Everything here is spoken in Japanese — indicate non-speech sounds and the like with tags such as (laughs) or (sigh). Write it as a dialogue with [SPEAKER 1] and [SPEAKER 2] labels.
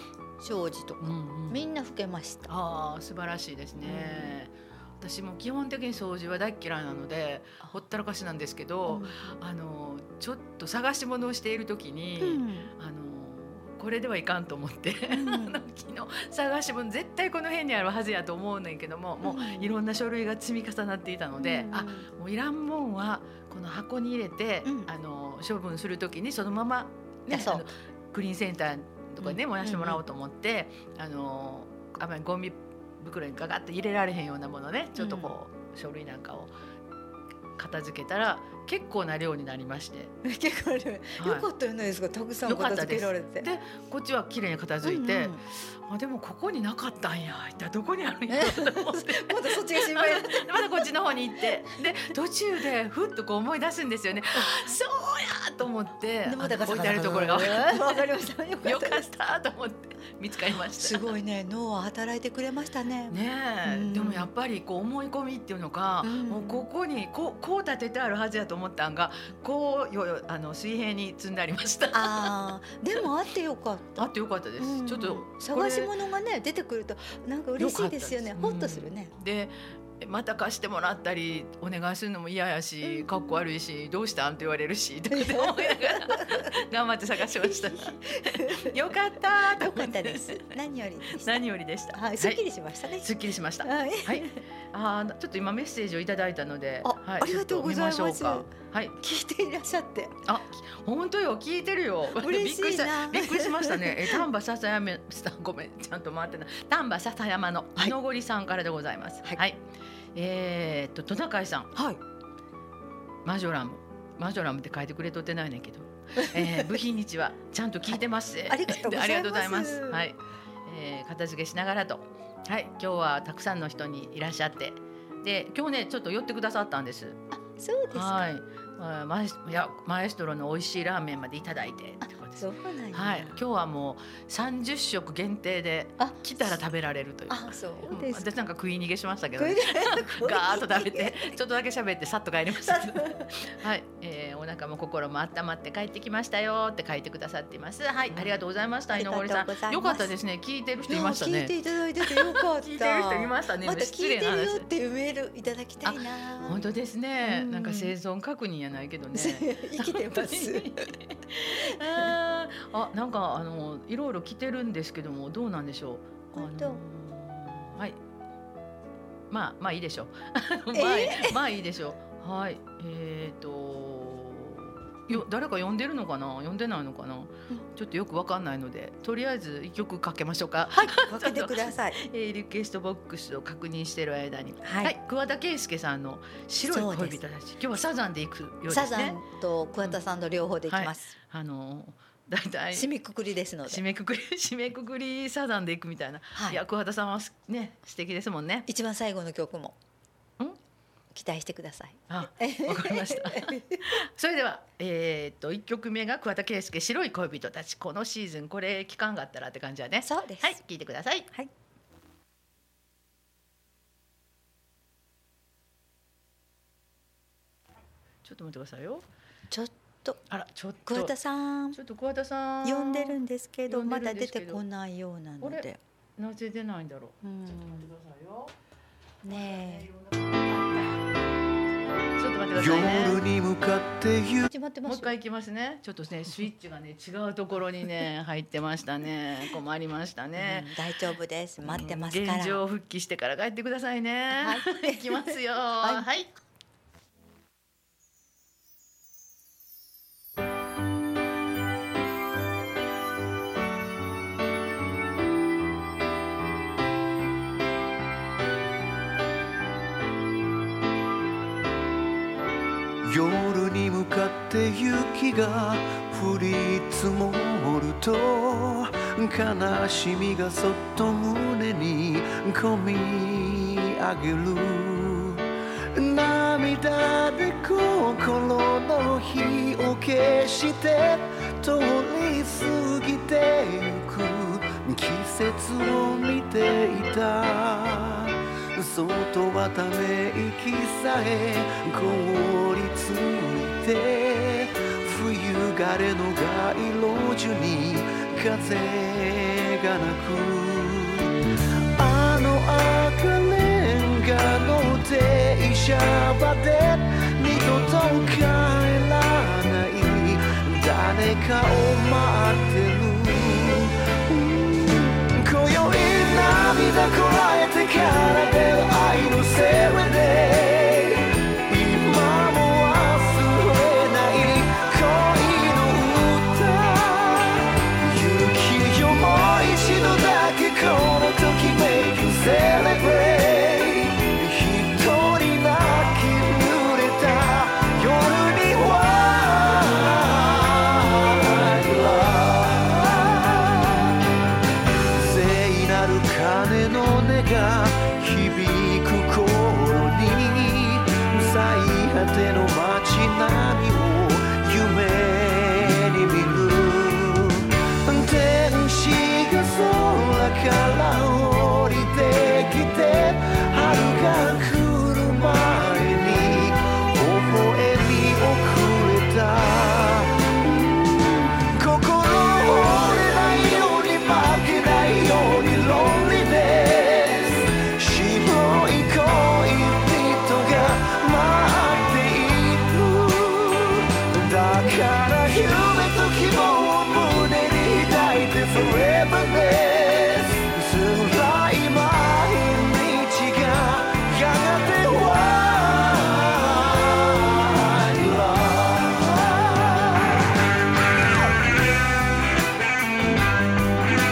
[SPEAKER 1] 障子とか、
[SPEAKER 2] うんうん、
[SPEAKER 1] みんな老けました。
[SPEAKER 2] ああ素晴らしいですね。私も基本的に掃除は大っ嫌いなのでほったらかしなんですけど、あのちょっと探し物をしている時に、
[SPEAKER 1] うん
[SPEAKER 2] あのこれではいかんと思って、 (laughs)
[SPEAKER 1] ん
[SPEAKER 2] あの昨日探し物絶対この辺にあるはずやと思うねんけども、もういろんな書類が積み重なっていたので、あもういらんもんはこの箱に入れて、
[SPEAKER 1] うん
[SPEAKER 2] あの処分する時にそのまま、ね、
[SPEAKER 1] そう
[SPEAKER 2] あのクリーンセンターとかね、
[SPEAKER 1] うん
[SPEAKER 2] 燃やしてもらおうと思って、あのあまりゴミ袋にガガッと入れられへんようなものねちょっとこう、書類なんかを片付けたら結構な量になりまして
[SPEAKER 1] 結構あれ、
[SPEAKER 2] はい
[SPEAKER 1] よかったじゃないですかたくさん片付けられて
[SPEAKER 2] でこっちは綺麗に片付いて、 (laughs)
[SPEAKER 1] うんうん
[SPEAKER 2] あでもここになかったんや一体どこにあるんや
[SPEAKER 1] え
[SPEAKER 2] と思って。
[SPEAKER 1] (laughs) まだそっちが心
[SPEAKER 2] ま (laughs)
[SPEAKER 1] 配
[SPEAKER 2] だまだこっちの方に行ってで途中でふっとこう思い出すんですよねそうやと思って
[SPEAKER 1] でまだ
[SPEAKER 2] あの
[SPEAKER 1] ガ
[SPEAKER 2] 置
[SPEAKER 1] サ
[SPEAKER 2] い
[SPEAKER 1] ガ
[SPEAKER 2] てあ
[SPEAKER 1] サ
[SPEAKER 2] るところが
[SPEAKER 1] わかりましたよ
[SPEAKER 2] よ
[SPEAKER 1] か
[SPEAKER 2] か
[SPEAKER 1] ったで
[SPEAKER 2] っ
[SPEAKER 1] す
[SPEAKER 2] たと思って見つかりました
[SPEAKER 1] すごいね脳は働いてくれました
[SPEAKER 2] (laughs)
[SPEAKER 1] ね
[SPEAKER 2] ねえ、
[SPEAKER 1] うん
[SPEAKER 2] でもやっぱりこう思い込みっていうのか、
[SPEAKER 1] うん
[SPEAKER 2] もうここにこうこう立ててあるはずやと思ったんがこうよよあの水平に積んでありましたあ
[SPEAKER 1] あーでもあってよかった
[SPEAKER 2] ってよかったです、
[SPEAKER 1] うん
[SPEAKER 2] ちょっとこ
[SPEAKER 1] 探
[SPEAKER 2] れ
[SPEAKER 1] し物がね出てくるとなんか嬉しいですよね
[SPEAKER 2] よか
[SPEAKER 1] ホ
[SPEAKER 2] った
[SPEAKER 1] ッ
[SPEAKER 2] で
[SPEAKER 1] と
[SPEAKER 2] す
[SPEAKER 1] するね
[SPEAKER 2] でまた貸してもらったりお願いするのも嫌やし、
[SPEAKER 1] うん
[SPEAKER 2] かっこ悪いしどうしたんって言われる
[SPEAKER 1] (laughs)
[SPEAKER 2] しとかって思いながら頑張って探しましたよかったと思
[SPEAKER 1] よか
[SPEAKER 2] っ
[SPEAKER 1] ってたです何よりでした
[SPEAKER 2] 何よりでした
[SPEAKER 1] はいすっきりしましたね
[SPEAKER 2] すっきりしました
[SPEAKER 1] はい
[SPEAKER 2] はいあーちょっと今メッセージをいただいたので
[SPEAKER 1] あ
[SPEAKER 2] はい
[SPEAKER 1] ありがとうございます
[SPEAKER 2] ちょっと見しょうかはい
[SPEAKER 1] 聞いていらっしゃって
[SPEAKER 2] あ、本当よ、聞いてるよ。
[SPEAKER 1] 嬉し
[SPEAKER 2] びっ
[SPEAKER 1] いな
[SPEAKER 2] くりしたびっくりしましたね。え、丹波篠山 (laughs) さん、ごめん、ちゃんと回ってない。丹波篠山の
[SPEAKER 1] はい
[SPEAKER 2] 井のりさんからでございます。は。
[SPEAKER 1] はいい
[SPEAKER 2] えーっと、トナカイさん、
[SPEAKER 1] (laughs) はい
[SPEAKER 2] マジョラム、マジョラムって書いてくれとってない
[SPEAKER 1] (laughs)
[SPEAKER 2] ねんけど。えー、部品日はちゃんと聞いてます。
[SPEAKER 1] ありがとうございます
[SPEAKER 2] ありがとうございます。はい。えー、片付けしながらと。はい、今日はたくさんの人にいらっしゃって。で、今日ね、ちょっと寄ってくださったんです。
[SPEAKER 1] そうですか
[SPEAKER 2] はい、あマエスいやマエストロの美味しいラーメンまでいただいてってことです
[SPEAKER 1] そうなんや
[SPEAKER 2] はい、今日はもう三十食限定で
[SPEAKER 1] あ
[SPEAKER 2] 来たら食べられるという。
[SPEAKER 1] あそう
[SPEAKER 2] うん
[SPEAKER 1] ですか
[SPEAKER 2] 私なんか食い逃げしましたけど
[SPEAKER 1] こ
[SPEAKER 2] ね、
[SPEAKER 1] れで
[SPEAKER 2] (laughs) ガーッと食べ
[SPEAKER 1] (laughs)
[SPEAKER 2] てちょっとだけ喋ってさっと帰りましたけどはい、えー、お腹も心も温まって帰ってきましたよって書いてくださっていますはい、ありがとうございました井上さ
[SPEAKER 1] ありがとうござ
[SPEAKER 2] ん
[SPEAKER 1] います
[SPEAKER 2] よかったですね聞いてる人いました
[SPEAKER 1] 聞いて
[SPEAKER 2] ね
[SPEAKER 1] いただいててよかった
[SPEAKER 2] 聞いてる人いましたね
[SPEAKER 1] また
[SPEAKER 2] 失
[SPEAKER 1] 聞
[SPEAKER 2] 礼
[SPEAKER 1] い
[SPEAKER 2] な
[SPEAKER 1] てる
[SPEAKER 2] 話
[SPEAKER 1] よっていうメールいただきたいな
[SPEAKER 2] 本当ですね、
[SPEAKER 1] うん
[SPEAKER 2] なんか生存確認やないけどね
[SPEAKER 1] (laughs) 生きてます。
[SPEAKER 2] あーあ、なんかあのいろいろ来てるんですけどもどうなんでしょう。
[SPEAKER 1] 本当
[SPEAKER 2] あのーはい。まあまあいいでしょう。 (laughs) まあ、まあいいでしょう。はい。えっ、とよ誰か呼んでるのかな呼んでないのかな、ちょっとよくわかんないのでとりあえず一曲かけましょうか、
[SPEAKER 1] はい、かけてください。
[SPEAKER 2] えーリクエストボックスを確認してる間に
[SPEAKER 1] は
[SPEAKER 2] (laughs) はいい、桑田佳祐さんの白い恋人たち今日はサザンで行くようです
[SPEAKER 1] サ
[SPEAKER 2] ね
[SPEAKER 1] ザンと桑田さんの両方でいきます。
[SPEAKER 2] あのだいたい
[SPEAKER 1] 締めくくりですの
[SPEAKER 2] 締
[SPEAKER 1] で。
[SPEAKER 2] めくくり締めくくりサザンで行くみたいな、、
[SPEAKER 1] はいい
[SPEAKER 2] や。桑田さんはすね素敵ですもんね
[SPEAKER 1] 一番最後の曲も
[SPEAKER 2] ん。
[SPEAKER 1] 期待してください。
[SPEAKER 2] あわかりましたそれではえーっと一曲目が桑田佳祐白い恋人たちこのシーズンこれ期間があったらって感じはね
[SPEAKER 1] (laughs) そうです。
[SPEAKER 2] はい聞いてください
[SPEAKER 1] はい
[SPEAKER 2] ちょっと待ってくださいよ
[SPEAKER 1] ちょっと
[SPEAKER 2] あらちょっと
[SPEAKER 1] 桑田さん
[SPEAKER 2] ちょっと桑田さん
[SPEAKER 1] 呼んでるんですけど
[SPEAKER 2] 呼んで
[SPEAKER 1] ま
[SPEAKER 2] る
[SPEAKER 1] だ
[SPEAKER 2] んで
[SPEAKER 1] 出
[SPEAKER 2] すけ
[SPEAKER 1] て
[SPEAKER 2] ど
[SPEAKER 1] こないようなの
[SPEAKER 2] あ
[SPEAKER 1] で
[SPEAKER 2] れ。なぜ出ないんだろう
[SPEAKER 1] うん
[SPEAKER 2] ちょっと待ってくださいよち
[SPEAKER 1] ね
[SPEAKER 2] ょっと待ってくださいね
[SPEAKER 3] 夜に向かって
[SPEAKER 1] え。
[SPEAKER 3] ゆ
[SPEAKER 1] 始まってま
[SPEAKER 2] もう
[SPEAKER 1] す
[SPEAKER 2] 一。回行きますね。ちょっと
[SPEAKER 1] (laughs)
[SPEAKER 2] ね、スイッチがね、違うところにね、入ってましたね。困りましたね。
[SPEAKER 1] うん大丈夫です。待ってますから。
[SPEAKER 2] 現状復帰してから帰ってくださいね。、
[SPEAKER 1] はい
[SPEAKER 2] きますよ。はいい。
[SPEAKER 3] 夜に向かって雪が降り積もると悲しみがそっと胸に込み上げる涙で心の火を消して通り過ぎてゆく季節を見ていた外はため息さえ凍りついて冬枯れの街路樹に風がなくあの赤レンガの停車場で二度と帰らない誰かを待ってるうん今宵涙こらえてから出る愛のせいで今も忘れない恋の歌雪よもう一度だけこのときめき Celebrate 一人泣き濡れたから降りてきて春が来る前に微笑み遅れた心折れないように負けないようにロンリネス白い恋人が待っているだから夢と希望を胸に抱いて Forever this 辛い毎日がやがて Why Love